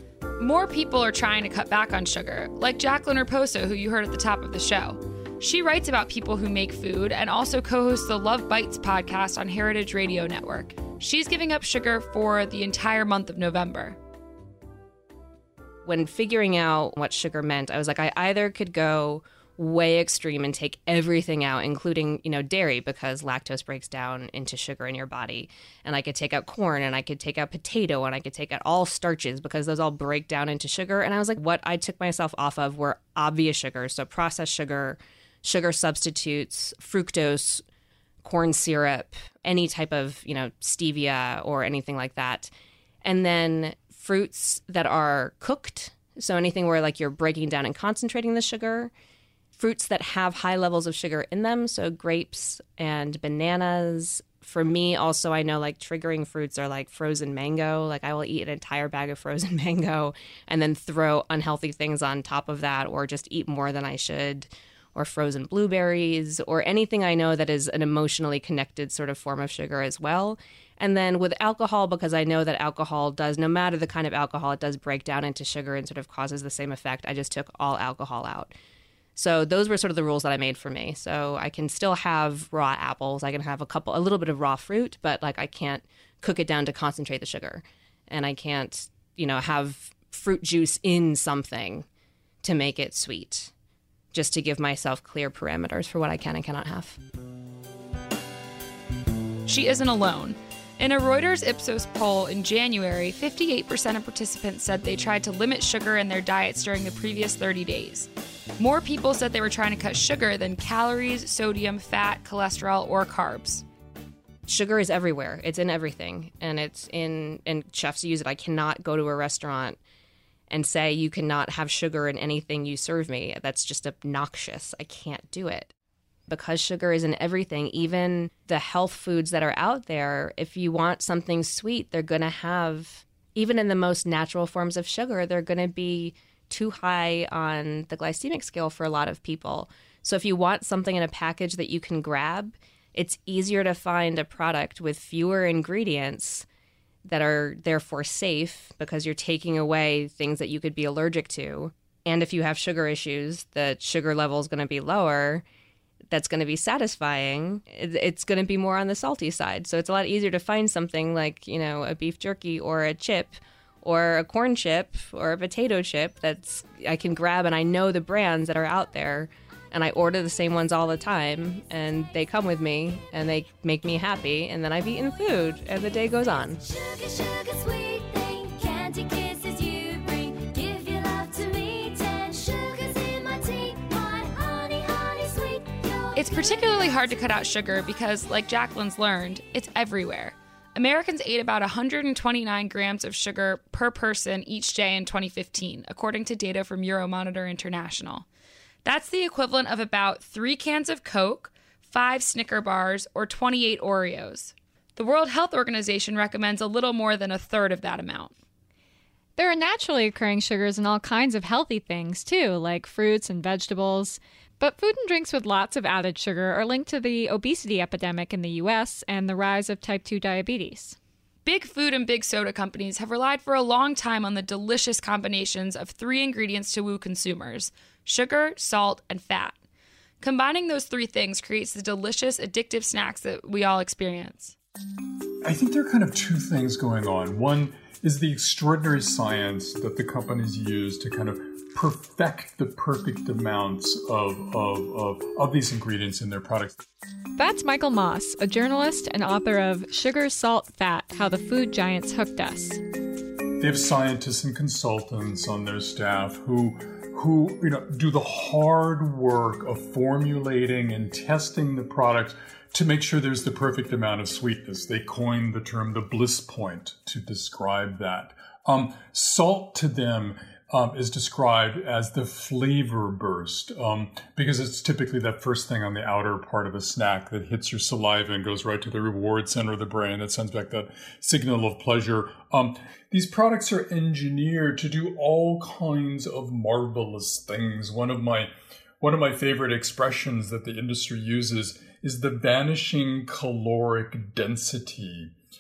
More people are trying to cut back on sugar, like Jacqueline Raposo, who you heard at the top of the show. She writes about people who make food and also co hosts the Love Bites podcast on Heritage Radio Network. She's giving up sugar for the entire month of November when figuring out what sugar meant, I was like, I either could go way extreme and take everything out, including, you know, dairy, because lactose breaks down into sugar in your body. And I could take out corn and I could take out potato and I could take out all starches because those all break down into sugar. And I was like, what I took myself off of were obvious sugars. So processed sugar, sugar substitutes, fructose, corn syrup, any type of, you know, stevia or anything like that. And then fruits that are cooked. So anything where like you're breaking down and concentrating the sugar. Fruits that have high levels of sugar in them. So grapes and bananas. For me, also, I know like triggering fruits are like frozen mango. Like I will eat an entire bag of frozen mango and then throw unhealthy things on top of that or just eat more than I should or frozen blueberries or anything I know that is an emotionally connected sort of form of sugar as well. And then with alcohol, because I know that alcohol does, no matter the kind of alcohol, it does break down into sugar and sort of causes the same effect. I just took all alcohol out. So those were sort of the rules that I made for me. So I can still have raw apples. I can have a couple, a little bit of raw fruit, but like I can't cook it down to concentrate the sugar. And I can't, you know, have fruit juice in something to make it sweet, just to give myself clear parameters for what I can and cannot have. She isn't alone. In a Reuters Ipsos poll in January, 58% of participants said they tried to limit sugar in their diets during the previous 30 days. More people said they were trying to cut sugar than calories, sodium, fat, cholesterol, or carbs. Sugar is everywhere. It's in everything. And it's in, and chefs use it. I cannot go to a restaurant and say you cannot have sugar in anything you serve me. That's just obnoxious. I can't do it because sugar is in everything, even the health foods that are out there, if you want something sweet, they're going to have, even in the most natural forms of sugar, they're going to be too high on the glycemic scale for a lot of people. So if you want something in a package that you can grab, it's easier to find a product with fewer ingredients that are therefore safe because you're taking away things that you could be allergic to. And if you have sugar issues, the sugar level is going to be lower that's going to be satisfying, it's going to be more on the salty side. So it's a lot easier to find something like, you know, a beef jerky or a chip or a corn chip or a potato chip that's I can grab and I know the brands that are out there and I order the same ones all the time, and they come with me and they make me happy, and then I've eaten food, and the day goes on. Sugar, sugar, sweet thing, candy kisses It's particularly hard to cut out sugar because, like Jacqueline's learned, it's everywhere. Americans ate about 129 grams of sugar per person each day in 2015, according to data from Euromonitor International. That's the equivalent of about three cans of Coke, five Snicker bars, or 28 Oreos. The World Health Organization recommends a little more than a third of that amount. There are naturally occurring sugars in all kinds of healthy things, too, like fruits and vegetables. But food and drinks with lots of added sugar are linked to the obesity epidemic in the US and the rise of type 2 diabetes. Big food and big soda companies have relied for a long time on the delicious combinations of three ingredients to woo consumers sugar, salt, and fat. Combining those three things creates the delicious, addictive snacks that we all experience. I think there are kind of two things going on. One is the extraordinary science that the companies use to kind of perfect the perfect amounts of, of, of, of these ingredients in their products. That's Michael Moss, a journalist and author of Sugar, Salt, Fat How the Food Giants Hooked Us. They have scientists and consultants on their staff who who you know do the hard work of formulating and testing the products to make sure there's the perfect amount of sweetness. They coined the term the bliss point to describe that. Um, salt to them um, is described as the flavor burst um, because it's typically that first thing on the outer part of a snack that hits your saliva and goes right to the reward center of the brain that sends back that signal of pleasure. Um, these products are engineered to do all kinds of marvelous things. One of my one of my favorite expressions that the industry uses is the vanishing caloric density.